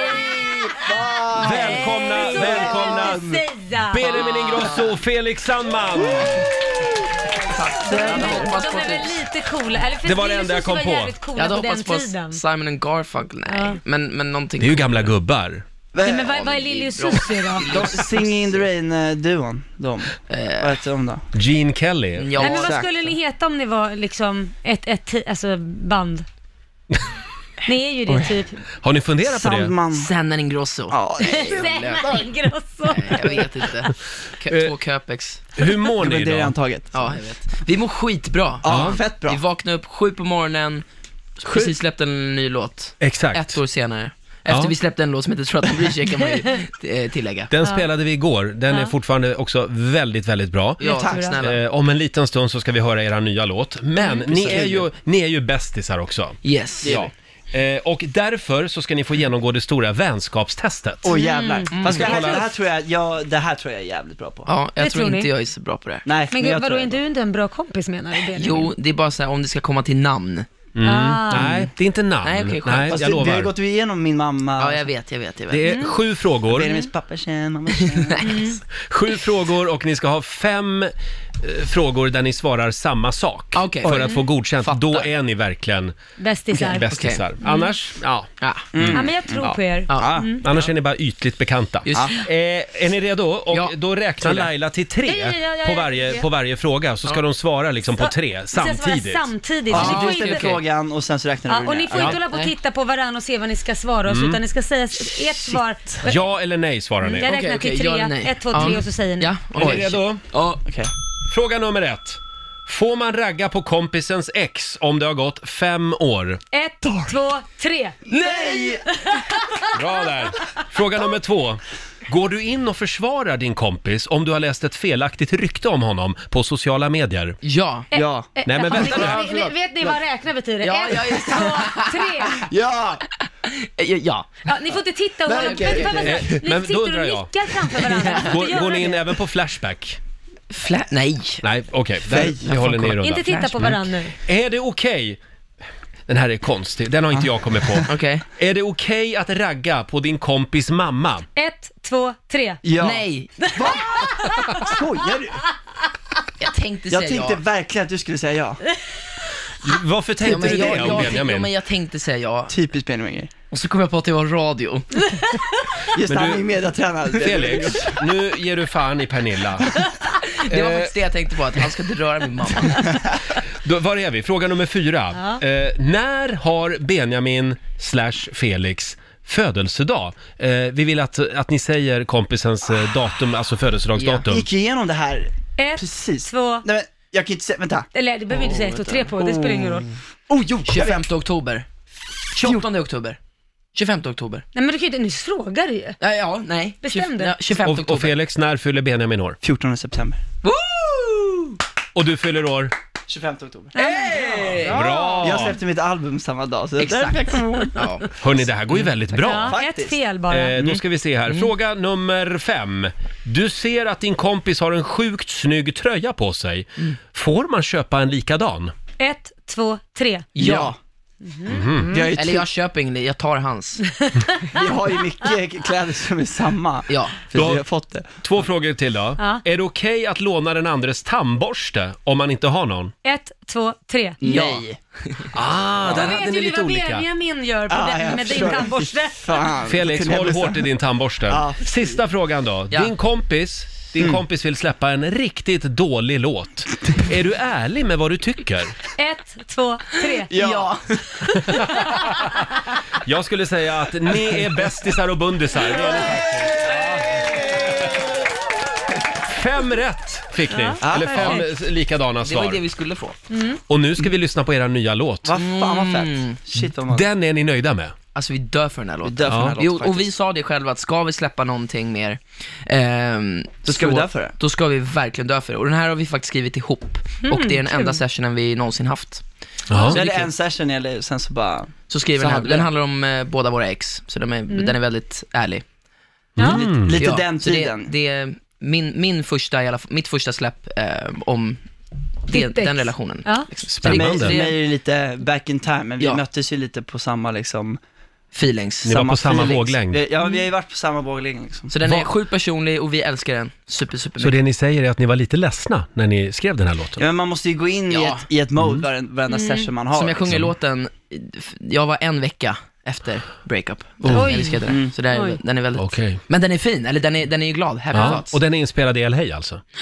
välkomna, välkomna Benjamin Ingrosso och Felix Sandman! Jag hade hoppats De på är väl typ, lite coola, eller för Det var det enda Lillus jag kom var på. jävligt coola jag hade på den hoppats på tiden. Simon and Garfunkel, nej. Men, men någonting. Det är ju gamla gubbar. Nej, men vad, vad är Lili och Susie då? De, Singing in the rain-duon, de. Vad heter de då? Gene Kelly. Ja, Nej, men vad exakt. skulle ni heta om ni var liksom ett, ett ti- alltså band? ni är ju det typ. Har ni funderat på det? Sandman. Sandman Ingrosso. Ja, Selma Ingrosso. Jag vet inte. Kö- Två Köpex. Hur mår men ni det är redan idag? taget. Ja, jag vet. Vi mår skitbra. Ja, fett bra. Vi vaknade upp sju på morgonen, precis släppte en ny låt. Exakt. Ett år senare. Efter Ja. vi släppte en låt som heter Trotton Breacher kan man ju eh, tillägga. Den spelade vi igår. Den är fortfarande också väldigt, väldigt bra. Ja, Mm, tack. tack snälla. Eh, om en liten stund så ska vi höra era nya låt. Men ni, är ju, ni är ju bästisar också. Yes. Ja. Eh, och därför så ska ni få genomgå det stora vänskapstestet. Åh jävlar. Fast det här, Kolla. det här tror jag, ja, det här tror jag är jävligt bra på. Ja, jag Det tror tror ni. inte jag är så bra på det här. Nej, Men gud, jag tror vadå, jag är är bra. du inte en bra kompis menar du Benjamin? Jo, det är bara så här om det ska komma till namn. Ah. Mm. Nej, det är inte namn. Nej, okej, skönt. Nej Fast jag vi, vi lovar. har gått igenom min mamma. Ja, jag vet, jag vet, Mm. jag vet. Det är sju frågor. Benjamins pappa tjän, mamma tjän. Sju frågor och ni ska ha fem eh, frågor där ni svarar samma sak. Ah, Okej. För Oj. att få godkänt. Fattar. Då är ni verkligen Bästisar. bästisar. Annars, ja. Ah, Ja. Ja, men jag tror på er. Mm. Ja. Annars är ni bara ytligt bekanta. Just. Eh, är ni redo? Och Ja. då räknar Till det. Laila till tre Ja, ja, ja, ja, på, ja, varje, ja. på varje fråga, så ska de svara liksom på tre Så jag svarar samtidigt. samtidigt. Ja, ni du får ställer inte, Okej. frågan och sen så räknar du ja, och ner. ni får inte hålla på och Nej. titta på varandra och se vad ni ska svara Mm. oss, utan ni ska säga s- ert svar. Ja eller nej svarar ni. Mm. Jag räknar Okej, okej, till ja tre, eller nej? ett, två, Ja. tre och så säger ni. Ja, Är ni oj. redo? Ja. Okej. Fråga nummer ett. Får man ragga på kompisens ex om det har gått fem år? Ett, två, tre. Nej! Bra där. Fråga nummer två. Går du in och försvarar din kompis om du har läst ett felaktigt rykte om honom på sociala medier? Ja. Ja. Eh, Nej, men ja, vänta ni- nu. ni- ni- Vet ni vad räkna betyder? Ja, Ett, ja, just det. två, tre. Ja! Ja. ja. Ja, ni får inte titta och Nej, hålla på. okej, vänta, okej. vänta, Men då Ni sitter och undrar jag. nickar framför varandra. Ni får inte Går, går göra ni in det. även på Flashback? Fla- nej. Nej, okej. Där vi håller ni er undan. Inte titta på varandra nu. Är det okej? Den här är konstig, den har inte jag kommit på. Ah, Okej. Är det okej att ragga på din kompis mamma? Ett, två, tre. ja. Nej. Skojar du? Jag tänkte säga Jag tänkte ja. verkligen att du skulle säga ja. Varför Ja, tänkte men du jag, det om jag, ja, men Benjamin? jag tänkte säga ja. Typiskt Benjamin. Och så kom jag på att det var radio. Men Just det, han du- är ju mediatränad. Felix, nu ger du fan i Pernilla. Det var faktiskt det jag tänkte på, att han ska inte röra min mamma. Då, var är vi? Fråga nummer fyra. Ja. Eh, när har Benjamin slash Felix födelsedag? Eh, vi vill att, att ni säger kompisens eh, datum, alltså Jag födelsedagsdatum. gick ju igenom det här Ett, precis. två, Nej men, jag kan inte säga, vänta. eller det behöver vi inte säga ett, två, tre på. Det spelar ingen roll. Oh jo! 25 oktober. 28 oktober. 25 oktober. Nej men du kan ju inte, nu frågar du ju. Ja, ja nej. Bestäm Tjugo- dig. ja, 25 Och, och oktober. Felix, när fyller Benjamin år? 14 september. Woo! Och du fyller år? 25 oktober. Jag Bra! släppte mitt album samma dag, så Exakt. därför- Ja. Hörni, det här går ju väldigt bra. Ja, ett faktiskt. fel bara. Eh, då ska vi se här. Fråga nummer fem. Du ser att din kompis har en sjukt snygg tröja på sig. Får man köpa en likadan? Ett, två, tre. Ja. Vi, har ju typ- Eller jag köper ingen, jag tar hans. vi har ju mycket kläder som är samma. Ja. För Då- vi har fått det. Två frågor till då. Ja. Är det okej att låna den andres tandborste om man inte har någon? Ett, två, tre. Nej. Ah, där Då vet hade ni ju du lite vad olika. Benjamin gör på Ah, den, jag med din förstår. tandborste. Fan. Felix, Kunde jag håll bestämma. hårt i din tandborste. Ja. Sista frågan då. Ja. Din kompis, din kompis vill släppa en riktigt dålig låt. Är du ärlig med vad du tycker? Ett, två, tre. Ja. Jag skulle säga att ni är bästisar och bundisar. Det är ni faktiskt. Ja. Fem rätt fick ni, eller fem likadana Det var ju svar. det vi skulle få. Och nu ska vi lyssna på era nya låt. Vad fan vad Mm. fett. Shit vad man... Den är ni nöjda med? Alltså vi dör för den här låten. dör för den här jo, låten och vi faktiskt. sa det själva att ska vi släppa någonting mer, ehm, Då ska så- vi dö för det. Då ska vi verkligen dö för det. Och den här har vi faktiskt skrivit ihop. Mm, och det är den enda sessionen vi någonsin haft. Ja. Så är det en session eller sen så bara... Så skriver Så den här, hade det. den handlar om eh, båda Mm. våra ex, så den är, den är väldigt ärlig. Ja. Lite Mm. Ja, den så det- tiden. Det, min, min första, i alla, fall- mitt första släpp eh, om det, Ditt ex. den relationen. Ja. Liksom. Så För det- Spännande. mig, för det- mig är det lite back in time, men vi Ja. möttes ju lite på samma liksom... Feelings. Ni var på samma feelings. våglängd. Vi- Ja, vi har ju varit på samma våglängd liksom. Så den är Vad- sjukt personlig och vi älskar den super, super Så mycket. det ni säger är att ni var lite ledsna när ni skrev den här låten? Ja, men man måste ju gå in i Ja. ett, i ett mode Mm. varenda, varenda session man har. Som jag sjunger i liksom. låten, f- jag var en vecka efter breakup. Oj. Jag älskade den. Så det Oj. är, den är väldigt... Okej. Men den är fin, eller den är, den är ju glad. Happy Ja. thoughts. Och den är inspelad i LA alltså?